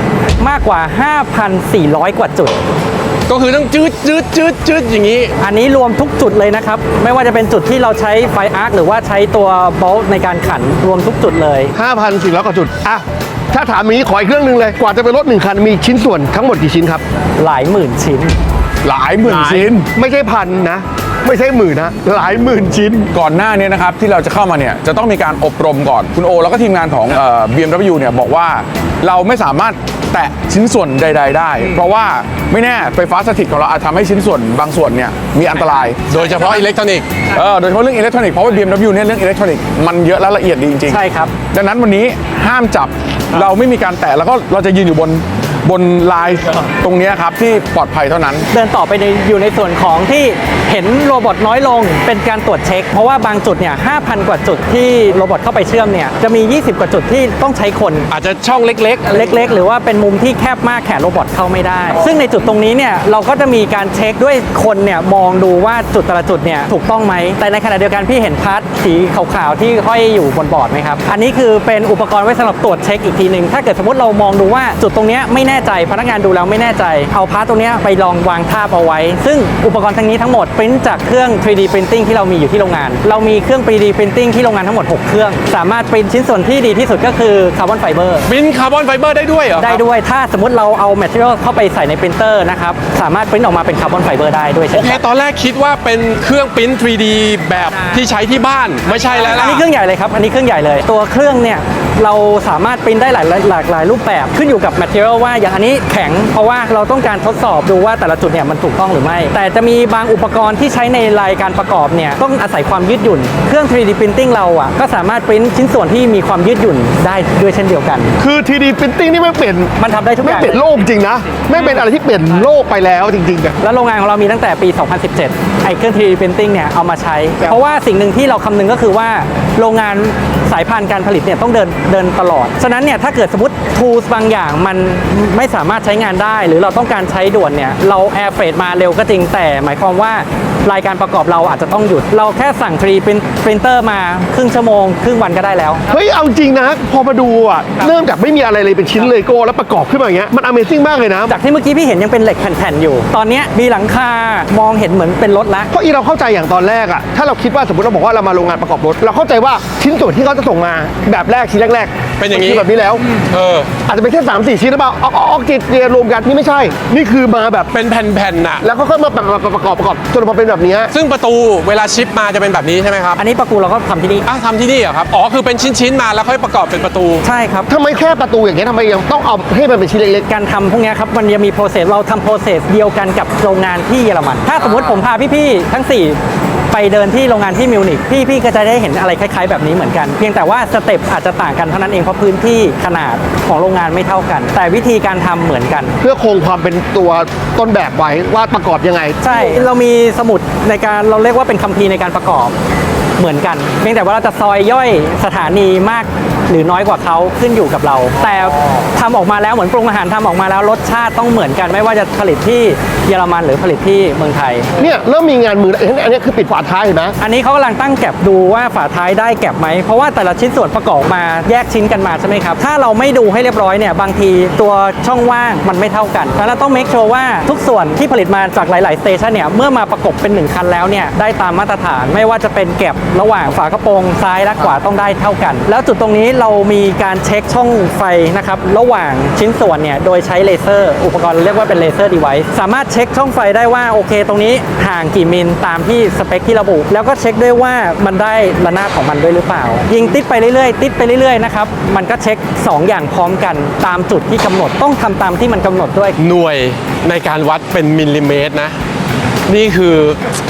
มากกว่า 5,400 กว่าจุด ก็คือต้องจืดจืดจืดจืดอย่างนี้ อันนี้รวมทุกจุดเลยนะครับ ไม่ว่าจะเป็นจุดที่เราใช้ไฟอาร์คหรือว่าใช้ตัวบอลในการขันรวมทุกจุดเลย 5,400กว่าจุดอะถ้าถามอย่างนี้ขออีกเรื่องหนึ่งเลย กว่าจะเป็นรถหนึ่งคันมีชิ้นส่วนทั้งหมดกี่ชิ้นครับ หลายหมื่นชิ้น หลายหมื่นชิ้น ไม่ใช่พันนะ ไม่ใช่หมื่นนะหลายหมื่นชิ้น ก่อนหน้านี้นะครับที่เราจะเข้ามาเนี่ยจะต้องมีการอบรมก่อนคุณโอ แล้วก็ทีมงานของเอ่อ BMW เนี่ยบอกว่าเราไม่สามารถแตะชิ้นส่วนใด ๆ ได้ เพราะว่าไม่แน่ไฟฟ้าสถิตของเราอาจทำให้ชิ้นส่วนบางส่วนเนี่ยมีอันตราย โดยเฉพาะอิเล็กทรอนิกส์เออโดยเฉพาะเรื่องอิเล็กทรอนิกส์เพราะว่า BMW เนี่ยเรื่องอิเล็กทรอนิกส์มันเยอะและละเอียดดีจริงๆใช่ครับดังนั้นวันนี้ห้ามจับเราไม่มีการแตะแล้วก็เราจะยืนอยู่บน บนลายตรงเนี้ยครับที่ปลอดภัยเท่านั้น เดินต่อไปในอยู่ในส่วนของที่เห็นโรบอทน้อยลงเป็นการตรวจเช็ค เพราะว่าบางจุดเนี่ย5,000 กว่าจุดที่โรบอทเข้าไปเชื่อมเนี่ยจะมี 20 กว่าจุดที่ต้องใช้คน อาจจะช่องเล็กเล็ก ๆ หรือว่าเป็นมุมที่แคบมากแขนโรบอทเข้าไม่ได้ ซึ่งในจุดตรงนี้เนี่ยเราก็จะมีการเช็คด้วยคนเนี่ยมองดูว่าจุดแต่ละจุดเนี่ยถูกต้องไหมแต่ในขณะเดียวกันพี่เห็นพาร์ทสีขาวๆที่ห้อยอยู่บนบอร์ดไหมครับอันนี้คือเป็นอุปกรณ์ไว้สำหรับตรวจเช็คอีกทีหนึ่งถ้าเกิดสมมติเรามองดูว่าจุดตรงเนี้ยไม่แน่ใจ พนักงานดูแล้วไม่แน่ใจ เอาพาร์ทตรงเนี้ยไปลองวางทาบเอาไว้ ซึ่งอุปกรณ์ทั้งนี้ทั้งหมดปริ้นจากเครื่อง 3D Printing ที่เรามีอยู่ที่โรงงาน เรามีเครื่อง 3D Printing ที่โรงงานทั้งหมด 6 เครื่อง สามารถปริ้นชิ้นส่วนที่ดีที่สุดก็คือคาร์บอนไฟเบอร์ๆบินคาร์บอนไฟเบอร์ได้ด้วยเหรอครับได้ด้วยถ้าสมมติเราเอา material เข้าไปใส่ในปรินเตอร์นะครับสามารถปริ้นออกมาเป็นคาร์บอนไฟเบอร์ได้ด้วยโอเช่นเคกันตอนแรกคิดว่าเป็นเครื่องปริ้น 3D แบบที่ใช้ที่บ้านไม่ใช่แล้วอันล่ะนี้เครื่องใหญ่เลยครับอันนี้เครื่องใหญ่เลยตัวเครื่องเนี่ย เราสามารถปริ้นได้หลายหลากหลายรูปแบบขึ้นอยู่กับ material ว่าอย่างอันนี้แข็งเพราะว่าเราต้องการทดสอบดูว่าแต่ละจุดเนี่ยมันถูกต้องหรือไม่ แต่จะมีบางอุปกรณ์ที่ใช้ในรายการประกอบเนี่ยต้องอาศัยความยืดหยุ่น เครื่อง 3D printing เราอะก็สามารถปริ้นชิ้นส่วนที่มีความยืดหยุ่นได้ด้วยเช่นเดียวกัน คือ 3D Printing นี่ไม่เปลี่ยนมันทำได้ทุกอไม่ย่างเปลี่ยนโลกจริงนะไม่เป็นอะไรที่เปลี่ยนโลกไปแล้วจริงๆอะ แล้วโรงงานของเรามีตั้งแต่ปี 2017 ไอ้เครื่อง 3D printing เนี่ยเอามาใช้เพราะว่าสิ่งหนึ่งที่เราคำนึงก็คือว่าโรงงานสายพานการผลิตเนี่ยต้องเดินเดินตลอด ฉะนั้นเนี่ยถ้าเกิดสมมติ tools บางอย่างมันไม่สามารถใช้งานได้ หรือเราต้องการใช้ด่วนเนี่ยเรา air freight มาเร็วก็จริงแต่หมายความว่ารายการประกอบเราอาจจะต้องหยุด เราแค่สั่ง 3D print- printer มาครึ่งชั่วโมง ครึ่งวันก็ได้แล้ว เฮ้ย เอาจริงนะ พอมาดูอะ เริ่มจากไม่มีอะไรเลยเป็นชิ้นเลโก้แล้วประกอบขึ้นมาอย่างเงี้ย มัน Amazing มากเลยนะ จากที่เมื่อกี้พี่เห็นยังเป็นเหล็กแผ่นๆอยู่ ตอนเนี้ยมีหลังคามองเห็นเหมือนเป็นรถแล้วเพราะอีเราเข้าใจอย่างตอนแรกอะถ้าเราคิดว่าสมมติเราบอกว่าเรามาโรงงานประกอบรถ เราเข้าใจว่าชิ้นส่วนที่เขาจะส่งมาแบบแรกชิ้นแรกๆเป็นอย่างนี้นี้ แบบนี้แล้ว เออ อาจจะเป็นแค่สามสี่ชิ้นหรือเปล่าออกออกออกจิตเรียนรวมกันนี่ไม่ใช่ นี่คือมาแบบเป็นแผ่นๆน่ะ แล้วก็ค่อยมาประกอบประกอบประกอบจนมาเป็นแบบเนี้ยซึ่งประตูเวลาชิปมาจะเป็นแบบนี้ใช่ไหมครับ อันนี้ประกูเราก็ทำที่นี่อะทำที่นี่เหรอครับ อ๋อ คือเป็นชิ้นๆมาแล้วค่อยประกอบเป็นประตู ใช่ครับทำไมแค่ประตูอย่างเงี้ยทำไมยังต้องเอาให้มันเป็นชิ้นเล็กการทำพวกเนี้ยครับ มันจะมีโปรเซสเราทำโปรเซสเดียวกันกับโรงงานที่เยอรมัน ถ้าสมมติผมพาพี่ๆทั้ง4 ไปเดินที่โรงงานที่มิวนิกพี่ๆก็จะได้เห็นอะไรคล้ายๆแบบนี้เหมือนกัน เพียงแต่ว่าสเต็ปอาจจะต่างกันเท่านั้นเองเพราะพื้นที่ขนาดของโรงงานไม่เท่ากัน แต่วิธีการทำเหมือนกันๆเพื่อคงความเป็นตัวต้นแบบไว้ว่าประกอบยังไง ใช่เรามีสมุดในการเราเรียกว่าเป็นคัมภีร์ในการประกอบเหมือนกัน เพียงแต่ว่าเราจะซอยย่อยสถานีมาก หรือน้อยกว่าเขาขึ้นอยู่กับเรา แต่ทำออกมาแล้วเหมือนปรุงอาหารทำออกมาแล้วรสชาติต้องเหมือนกันไม่ว่าจะผลิตที่เยอรมันหรือผลิตที่เมืองไทยเนี่ยเริ่มมีงานมือแล้วเห็นอันนี้คือปิดฝาท้ายเห็นไหมอันนี้เขากำลังตั้งแก็บดูว่าฝาท้ายได้แก็บไหมเพราะว่าแต่ละชิ้นส่วนประกอบมาแยกชิ้นกันมาใช่ไหมครับถ้าเราไม่ดูให้เรียบร้อยเนี่ยบางทีตัวช่องว่างมันไม่เท่ากันแล้วเราต้อง make sure ว่าทุกส่วนที่ผลิตมาจากหลาย ๆ สเตชันเนี่ยเมื่อมาประกบเป็นหนึ่งคันแล้วเนี่ยได้ตามมาตรฐานไม่ว่าจะเป็นแก็บระหว่างฝากระโปรงซ้ายและขวาต้องได้เท่ากัน แล้วจุดตรงนี้เรามีการเช็คช่องไฟนะครับระหว่างชิ้นส่วนเนี่ยโดยใช้เลเซอร์ อุปกรณ์เรียกว่าเป็นเลเซอร์ดีไวซ์สามารถเช็คช่องไฟได้ว่าโอเค ตรงนี้ห่างกี่มิลตามที่สเปคที่ระบุ แล้วก็เช็คด้วยว่ามันได้ระนาบของมันด้วยหรือเปล่า ยิงติดไปเรื่อยๆ ติดไปเรื่อยๆนะครับมันก็เช็ค 2 อย่างพร้อมกันตามจุดที่กำหนดต้องทำตามที่มันกำหนดด้วย หน่วยในการวัดเป็นมิลลิเมตรนะ นี่คือ